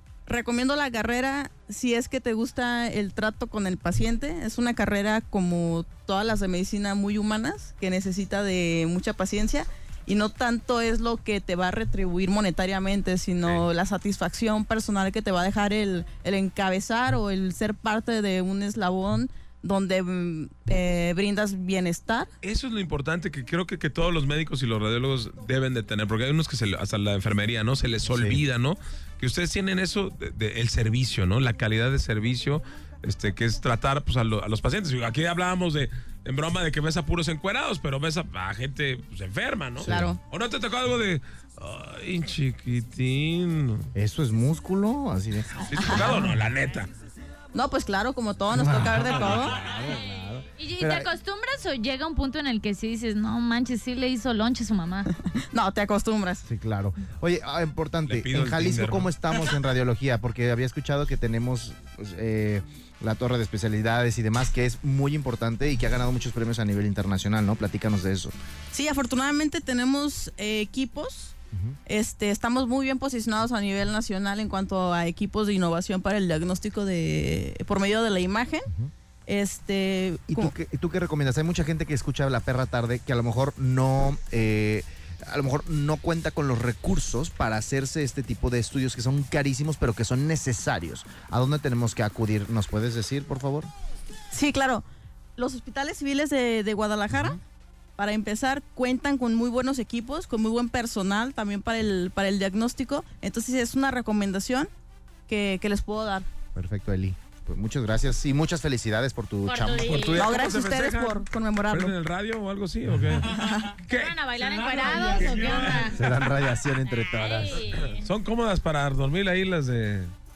Recomiendo la carrera si es que te gusta el trato con el paciente. Es una carrera como todas las de medicina muy humanas que necesita de mucha paciencia y no tanto es lo que te va a retribuir monetariamente, sino la satisfacción personal que te va a dejar el, el encabezar o el ser parte de un eslabón donde mm, eh, brindas bienestar. Eso es lo importante que creo que, que todos los médicos y los radiólogos deben de tener, porque hay unos que se, le- hasta la enfermería, ¿no? Se les olvida, ¿no? Que ustedes tienen eso, de- de- el servicio, ¿no? La calidad de servicio, este, que es tratar pues, a, lo- a los pacientes. Y Aquí hablábamos de, en broma, de que ves a puros encuerados, pero ves a, a gente pues, enferma, ¿no? Claro. ¿O no te tocó algo de, ay, chiquitín? Eso es músculo, así de... ¿Sí te ha tocado o no? La neta. No, pues claro, como todo nos toca ver de todo. ¿Y, y te Mira, acostumbras o llega un punto en el que sí dices, no manches, sí le hizo lonche a su mamá? No, te acostumbras. Sí, claro. Oye, ah, Le importante, pido en el Jalisco, Tinder, ¿cómo ¿no? estamos en radiología? Porque había escuchado que tenemos pues, eh, la torre de especialidades y demás, que es muy importante y que ha ganado muchos premios a nivel internacional, ¿no? Platícanos de eso. Sí, afortunadamente tenemos eh, equipos. Este, estamos muy bien posicionados a nivel nacional en cuanto a equipos de innovación para el diagnóstico de por medio de la imagen. Este, ¿Y como- tú, qué, y tú qué recomiendas? Hay mucha gente que escucha La Perra Tarde que a lo mejor no... eh, a lo mejor no cuenta con los recursos para hacerse este tipo de estudios que son carísimos pero que son necesarios. ¿A dónde tenemos que acudir? ¿Nos puedes decir, por favor? Sí, claro. Los hospitales civiles de, de Guadalajara, para empezar, cuentan con muy buenos equipos, con muy buen personal también para el, para el diagnóstico. Entonces es una recomendación que, que les puedo dar. Perfecto, Eli. Pues muchas gracias y muchas felicidades por tu Por tu chamba. día. Por tu día, No, ¿cómo gracias se a ustedes festeja? por conmemorarlo. ¿Prenden el radio o algo así o qué? ¿Qué? ¿Van a bailar encuerados o qué onda? Serán radiación entre todas. Ay. Son cómodas para dormir ahí las de